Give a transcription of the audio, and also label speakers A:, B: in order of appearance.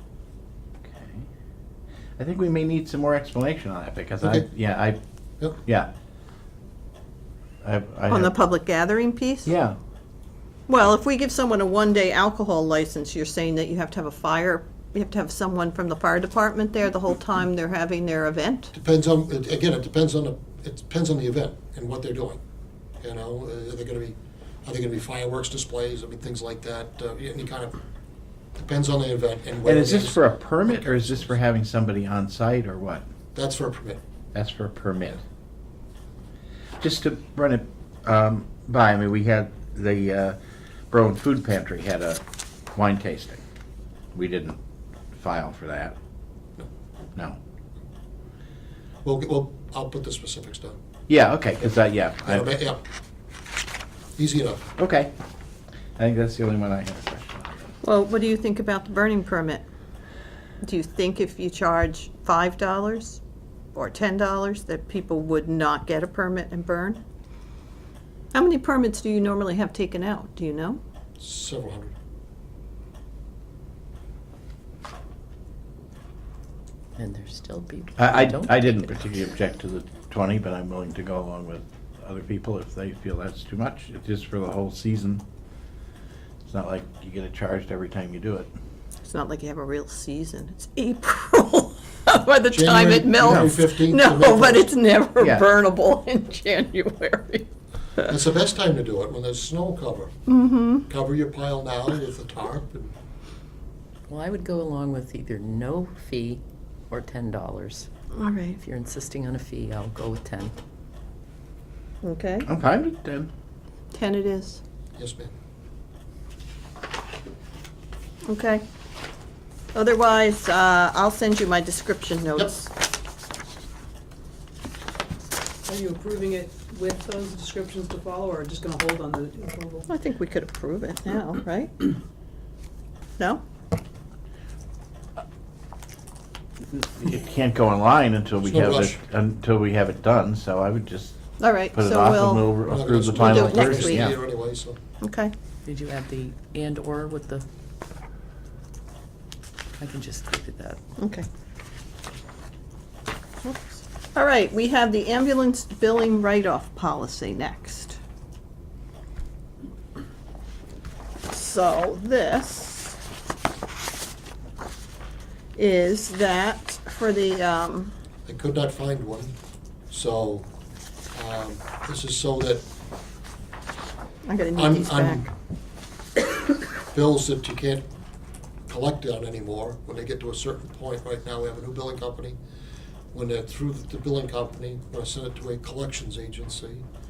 A: I think we may need some more explanation on that because
B: Okay.
A: I, yeah, I,
B: Yep.
A: yeah. I- I
C: On the
A: have-
C: public gathering piece?
A: Yeah,
C: Well, if we give someone a one-day alcohol license, you're saying that you have to have a fire, you have to have someone from the fire department there the whole time they're having their event?
B: Depends on, it- again, it depends on the, it depends on the event and what they're doing. You know, uh, are they gonna be, are they gonna be fireworks displays, I mean, things like that, uh, any kind of, depends on the event and where
A: and
B: it
A: is
B: is.
A: this for a permit or is this for having somebody on site or what?
B: That's for a permit.
A: That's for a permit. Just to run it um, by, I mean, we had the uh, Berlin Food Pantry had a wine tasting. We didn't file for that.
B: No.
A: No.
B: We'll, we'll, I'll put the specifics down.
A: Yeah, okay, because, yeah. I-
B: Yeah, yeah. Easy enough.
A: Okay. I think that's the only one I had a question on.
C: Well, what do you think about the burning permit? Do you think if you charge five dollars or ten dollars that people would not get a permit and burn? How many permits do you normally have taken out, do you know?
B: Several hundred.
D: And there's still people.
A: I,
D: who don't
A: I, I
D: take
A: didn't
D: it.
A: particularly object to the twenty, but I'm willing to go along with other people if they feel that's too much. It's just for the whole season. It's not like you get it charged every time you do it.
C: It's not like you have a real season. It's April by the time
B: January-
C: it melts.
B: January 15th to May
C: No, but
B: 15th.
C: it's never
A: Yeah.
C: burnable in January.
B: That's the best time to do it, when there's snow cover.
C: Mm-hmm.
B: Cover your pile now with a tarp and
D: Well, I would go along with either no fee or ten dollars.
C: All right.
D: If you're insisting on a fee, I'll go with ten.
C: Okay.
A: I'm fine with ten.
C: Ten it is.
B: Yes, ma'am.
C: Okay. Otherwise, uh, I'll send you my description notes.
E: Are you approving it with those descriptions to follow, or just gonna hold on the approval?
C: I think we could approve it now, right? No?
A: It can't go online until we
B: There's no
A: have
B: rush.
A: it, until we have it done, so I would just
C: All right,
A: put it
C: so
A: off and
C: we'll,
B: We're
A: we'll
B: not
A: approve
B: gonna-
A: the final
C: We'll do it next
A: version,
C: week.
A: yeah.
B: Anyway, so.
C: okay.
D: Did you add the and/or with the? I can just do that.
C: Okay. Oops. All right, we have the ambulance billing write-off policy next. So this is that for the, um,
B: I could not find one, so, um, this is so that
C: I gotta need
B: un,
C: these
B: un,
C: back.
B: bills that you can't collect on anymore, when they get to a certain point, right now, we have a new billing company. When they're through the billing company, I send it to a collections agency,